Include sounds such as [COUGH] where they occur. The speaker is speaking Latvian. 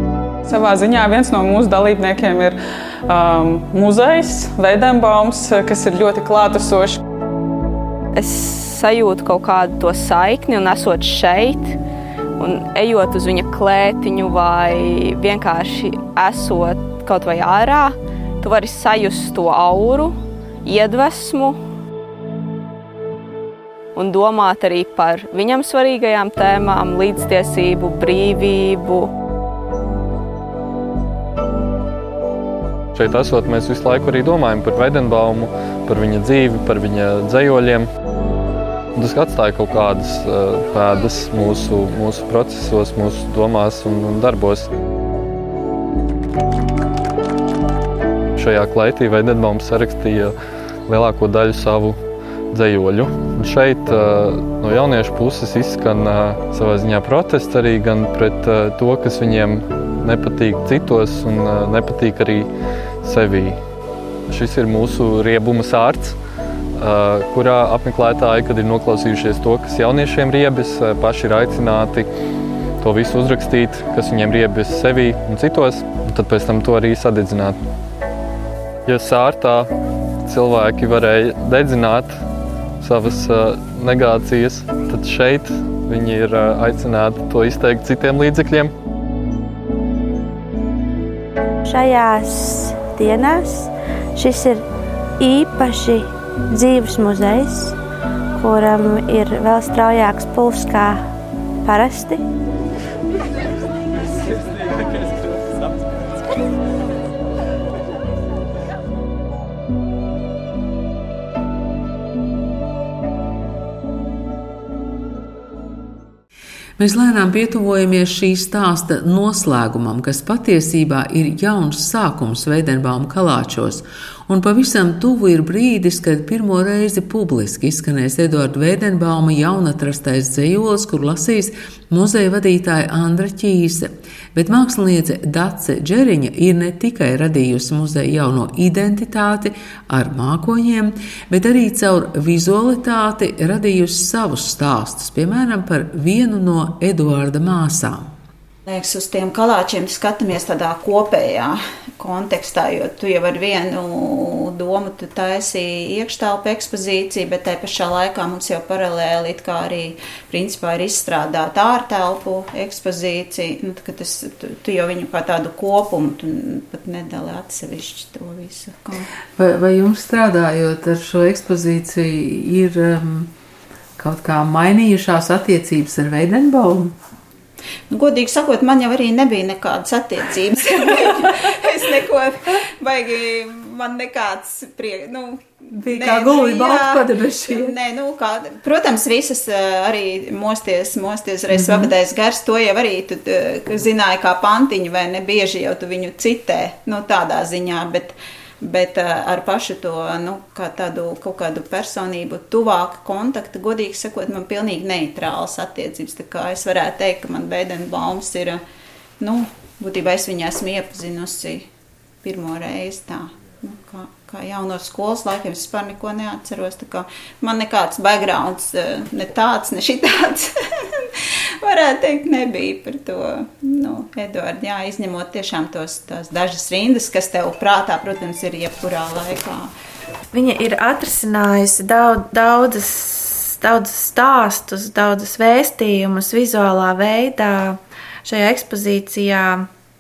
Savā ziņā viens no mūsu dalībniekiem ir um, muzejs Veidenbaums, kas ir ļoti klātesošs. Es sajūtu kaut kādu to saikni un esot šeit. Un ejot uz viņa klētiņu, vai vienkārši esot kaut vai ārā, tu vari sajust to auru, iedvesmu un domāt arī par viņam svarīgajām tēmām, līdztiesību, brīvību. Šeit esot, mēs visu laiku arī domājam par Veidenbaumu, par viņa dzīvi, par viņa dzējoļiem. Tas atstāja kaut kādas pēdas mūsu, mūsu procesos, mūsu domās un, un darbos. Šajā klētī Veidenbaums sarakstīja lielāko daļu savu dzējoļu. Un šeit no jauniešu puses izskan savā ziņā protests arī gan pret to, kas viņiem nepatīk citos un nepatīk arī sevī. Šis ir mūsu riebuma sārts kurā apmeklētāji, kad ir noklausījušies to, kas jauniešiem riebjas, paši ir aicināti to visu uzrakstīt, kas viņiem riebjas sevī un citos, un tad pēc tam to arī sadedzināt. Ja sārtā cilvēki varēja dedzināt savas negācijas, tad šeit viņi ir aicināti to izteikt citiem līdzekļiem. Šajās dienās šis ir īpaši dzīves muzejs, kuram ir vēl straujāks pulss kā parasti. Mēs lēnām pietuvojamies šī stāsta noslēgumam, kas patiesībā ir jauns sākums Veidenbauma kalāčos, un pavisam tuvu ir brīdis, kad pirmo reizi publiski izskanēs Eduarda Veidenbauma jaunatrastais dzējols, kur lasīs muzeja vadītāja Andra Ķīse. Bet māksliniece Dace Džeriņa ir ne tikai radījusi muzeja jauno identitāti ar mākoņiem, bet arī caur vizualitāti radījusi savus stāstus, piemēram, par vienu no Eduarda māsām. Liekas, uz tiem kalāčiem skatāmies tādā kopējā kontekstā, jo tu jau ar vienu domu taisīji iekštelpu ekspozīciju, bet tajā pašā laikā mums jau paralēli arī principā ir izstrādāta ārtelpu ekspozīcija. Nu, tas, tu, tu jau viņu kā tādu kopumu, tu pat nedali atsevišķi to visu. Vai, vai jums strādājot ar šo ekspozīciju ir um, kaut kā mainījušās attiecības ar Veidenbaumu? Nu, godīgi sakot, man jau arī nebija nekādas attiecības. [LAUGHS] es neko baigi, man nekāds prieks. Nu, Bija nē, kā padebešie. Nē, nu, kā, protams, visas arī mosties, mosties reiz mm -hmm. pavadējis gars, to jau arī tu zināji kā pantiņu, vai ne bieži jau tu viņu citē, nu, tādā ziņā, bet, uh, Bet uh, ar pašu to nu, kā tādu kaut kādu personību, tuvāku kontaktu, godīgi sakot, man pilnīgi neitrāls attiecības. Es varētu teikt, ka man Bēdenbaums ir, nu, būtībā es viņu esmu iepazinusi pirmo reizi tā. Nu, kā, kā jau no skolas laikiem es vispār neko neatceros. Man nekāds backgrounds, ne tāds, ne šitāds. [LAUGHS] varētu teikt, nebija par to. Nu, Edvards, jā, izņemot tiešām tos, tās dažas rindas, kas tev prātā, protams, ir jebkurā laikā. Viņa ir atrisinājusi daudz, daudzas, daudzas stāstus, daudzas vēstījumus vizuālā veidā šajā ekspozīcijā